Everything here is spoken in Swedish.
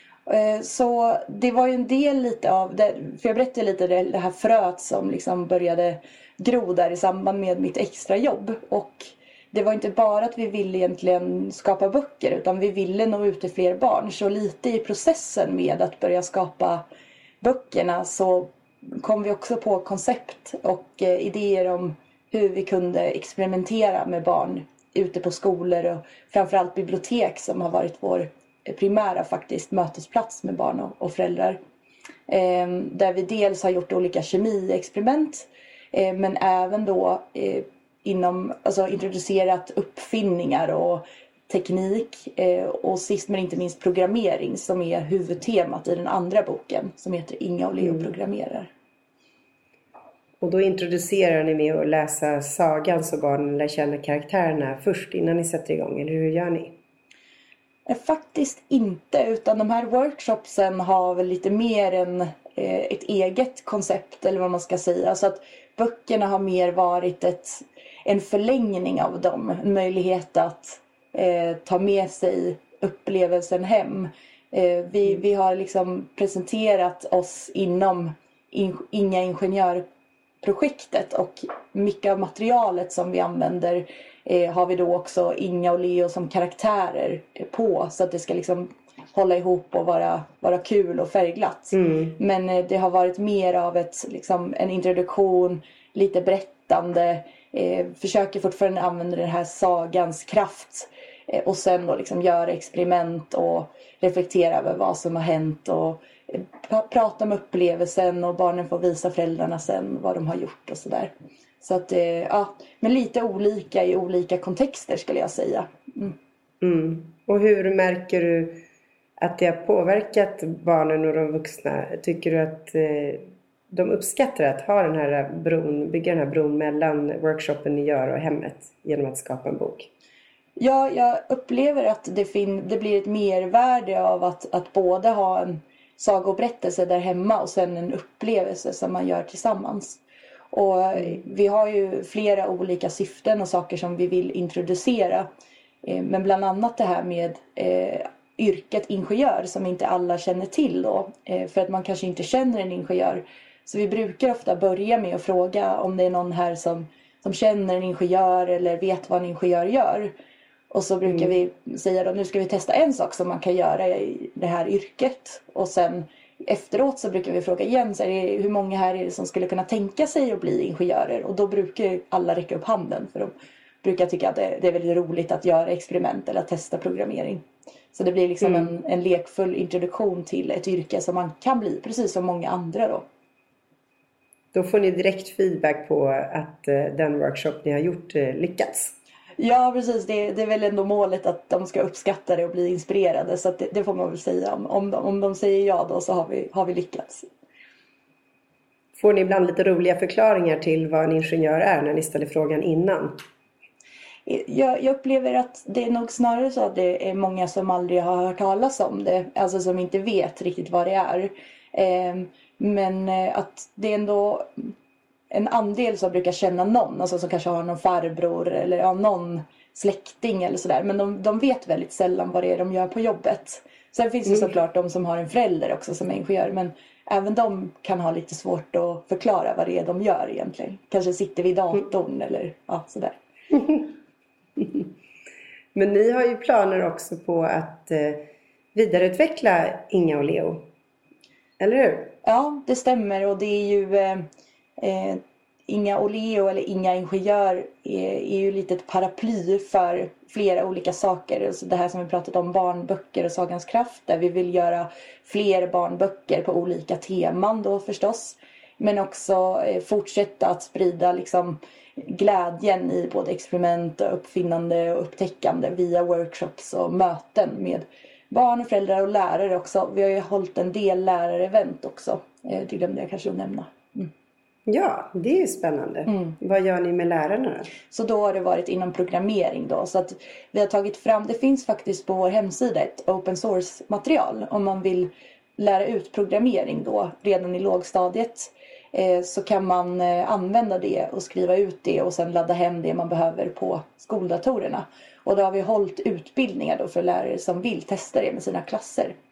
Eh, så det var ju en del lite av det, för jag berättade lite det, det här fröet som liksom började gro där i samband med mitt extrajobb. Och det var inte bara att vi ville egentligen skapa böcker utan vi ville nå ut till fler barn. Så lite i processen med att börja skapa böckerna så kom vi också på koncept och eh, idéer om hur vi kunde experimentera med barn ute på skolor och framförallt bibliotek som har varit vår primära faktiskt mötesplats med barn och, och föräldrar. Eh, där vi dels har gjort olika kemiexperiment eh, men även då eh, inom, alltså introducerat uppfinningar och teknik eh, och sist men inte minst programmering som är huvudtemat i den andra boken som heter Inga och Leo Mm. programmerar. Och då introducerar ni med att läsa sagan så barnen lär känna karaktärerna först innan ni sätter igång, eller hur gör ni? Eh, Faktiskt inte, utan de här workshopsen har väl lite mer än eh, ett eget koncept eller vad man ska säga. Så att böckerna har mer varit ett, en förlängning av dem. En möjlighet att eh, ta med sig upplevelsen hem. Eh, vi, vi har liksom presenterat oss inom in, Inga Ingenjör-projektet och mycket av materialet som vi använder eh, har vi då också Inga och Leo som karaktärer på så att det ska liksom hålla ihop och vara, vara kul och färgglatt. Men eh, det har varit mer av ett, liksom, en introduktion, lite berättande, eh, försöker fortfarande använda den här sagans kraft eh, och sen då liksom göra experiment och reflektera över vad som har hänt och prata om upplevelsen och barnen får visa föräldrarna sen vad de har gjort och sådär. Så att, eh, ja, men lite olika i olika kontexter skulle jag säga. Mm. Mm. Och hur märker du att det har påverkat barnen och de vuxna? Tycker du att eh, de uppskattar att ha den här bron, bygga den här bron mellan workshopen ni gör och hemmet genom att skapa en bok? Ja, jag upplever att det, fin- det blir ett mervärde av att, att både ha en sagoberättelse där hemma och sen en upplevelse som man gör tillsammans. Och vi har ju flera olika syften och saker som vi vill introducera. Eh, men bland annat det här med eh, yrket ingenjör som inte alla känner till då. Eh, för att man kanske inte känner en ingenjör. Så vi brukar ofta börja med att fråga om det är någon här som, som känner en ingenjör eller vet vad en ingenjör gör. Och så brukar vi säga då, nu ska vi testa en sak som man kan göra i det här yrket. Och sen efteråt så brukar vi fråga igen, så är det, hur många här är det som skulle kunna tänka sig att bli ingenjörer? Och då brukar alla räcka upp handen för de brukar tycka att det, det är väldigt roligt att göra experiment eller att testa programmering. Så det blir liksom en, en lekfull introduktion till ett yrke som man kan bli, precis som många andra då. Då får ni direkt feedback på att eh, den workshop ni har gjort eh, lyckats. Ja precis, det, det är väl ändå målet att de ska uppskatta det och bli inspirerade. Så det, det får man väl säga. Om, om, de, om de säger ja då så har vi, har vi lyckats. Får ni ibland lite roliga förklaringar till vad en ingenjör är när ni ställer frågan innan? Jag, jag upplever att det är nog snarare så att det är många som aldrig har hört talas om det. Alltså som inte vet riktigt vad det är. Eh, men eh, att det ändå en andel som brukar känna någon. Alltså som kanske har någon farbror eller ja, någon släkting eller sådär. Men de, de vet väldigt sällan vad det är de gör på jobbet. Sen finns det såklart de som har en förälder också som är ingenjör. Men även de kan ha lite svårt att förklara vad det är de gör egentligen. Kanske sitter vid datorn eller ja, sådär. Men ni har ju planer också på att eh, vidareutveckla Inga och Leo. Eller hur? Ja, det stämmer och det är ju eh, eh, Inga Oleo eller Inga Ingenjör är, är ju lite ett paraply för flera olika saker. Alltså det här som vi pratat om, barnböcker och Sagans kraft. Där vi vill göra fler barnböcker på olika teman då förstås. Men också eh, fortsätta att sprida liksom glädjen i både experiment och uppfinnande och upptäckande via workshops och möten med barn och föräldrar och lärare också. Vi har ju hållit en del lärarevent också. Eh, det glömde jag kanske att nämna. Mm. Ja, det är ju spännande. Vad gör ni med lärarna då? Så då har det varit inom programmering då. Så att vi har tagit fram, det finns faktiskt på vår hemsida ett open source material om man vill lära ut programmering då redan i lågstadiet. Eh, så kan man eh, använda det och skriva ut det och sen ladda hem det man behöver på skoldatorerna. Och då har vi hållit utbildningar då för lärare som vill testa det med sina klasser.